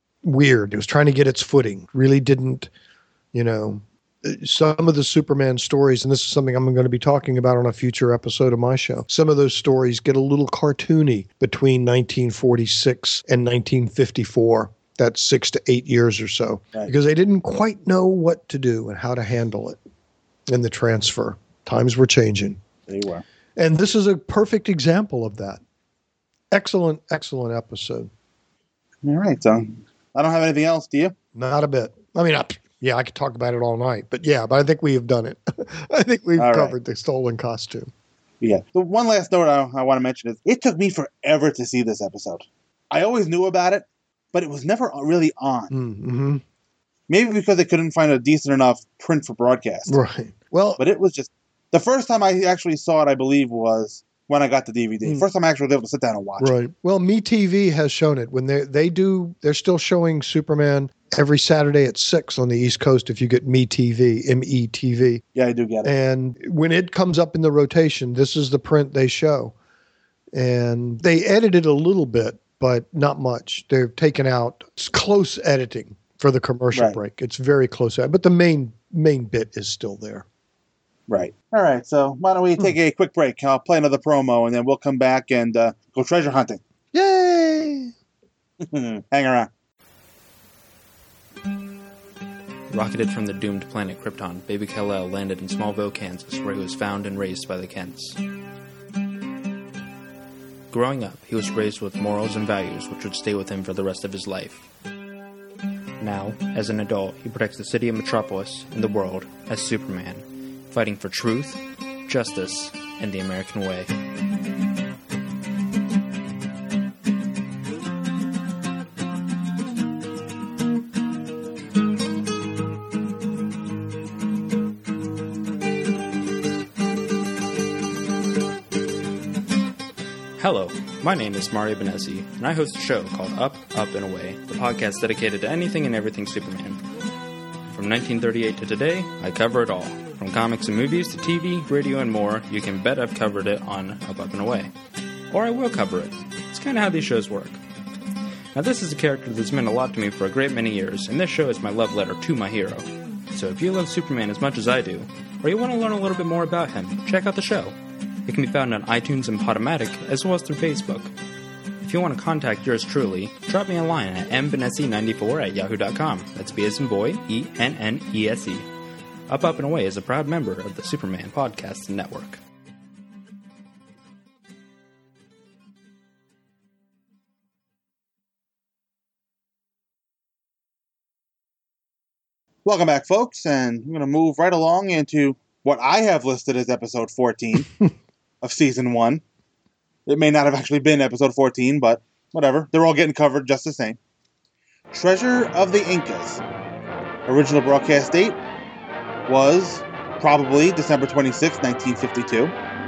weird. It was trying to get its footing. Really didn't, you know, some of the Superman stories, and this is something I'm going to be talking about on a future episode of my show, some of those stories get a little cartoony between 1946 and 1954. That's six to eight years or so, Right. because they didn't quite know what to do and how to handle it and the transfer. Times were changing. They were. And this is a perfect example of that. Excellent, excellent episode. All right, so I don't have anything else, do you? Not a bit. I mean, I, yeah, I could talk about it all night, but yeah, but I think we have done it. I think we've All right. covered the stolen costume. Yeah. The one last note I, I want to mention is it took me forever to see this episode. I always knew about it, but it was never uh, really on. Mm-hmm. Maybe because they couldn't find a decent enough print for broadcast. Right. Well, But it was just the first time I actually saw it. I believe was when I got the DVD. Hmm. First time I actually was able to sit down and watch. it. right. Well, MeTV has shown it when they they do. They're still showing Superman every Saturday at six on the East Coast. If you get MeTV, M E T V, Yeah, I do get it. and when it comes up in the rotation, this is the print they show, and they edited a little bit, but not much. They've taken out it's close editing for the commercial Right. break. It's very close, ed- but the main main bit is still there. Right. All right. So why don't we Hmm. take a quick break? I'll play another promo, and then we'll come back and uh, go treasure hunting. Yay! Hang around. Rocketed from the doomed planet Krypton, Baby Kal-El landed in Smallville, Kansas, where he was found and raised by the Kents. Growing up, he was raised with morals and values which would stay with him for the rest of his life. Now, as an adult, he protects the city of Metropolis and the world as Superman, fighting for truth, justice, and the American way. Hello, my name is Mario Benesi, and I host a show called Up, Up, and Away, the podcast dedicated to anything and everything Superman. From 1938 to today, I cover it all. From comics and movies to TV, radio, and more, you can bet I've covered it on Up, Up, and Away. Or I will cover it. It's kind of how these shows work. Now, this is a character that's meant a lot to me for a great many years, and this show is my love letter to my hero. So if you love Superman as much as I do, or you want to learn a little bit more about him, check out the show. It can be found on iTunes and Podomatic, as well as through Facebook. If you want to contact yours truly, drop me a line at mbenesi94 at yahoo.com. That's B as in boy, E N N E S E. Up, Up, and Away is a proud member of the Superman Podcast Network. Welcome back, folks, and I'm going to move right along into what I have listed as episode 14 of season one. It may not have actually been episode 14, but whatever. They're all getting covered just the same. Treasure of the Incas. Original broadcast date was probably December 26, 1952.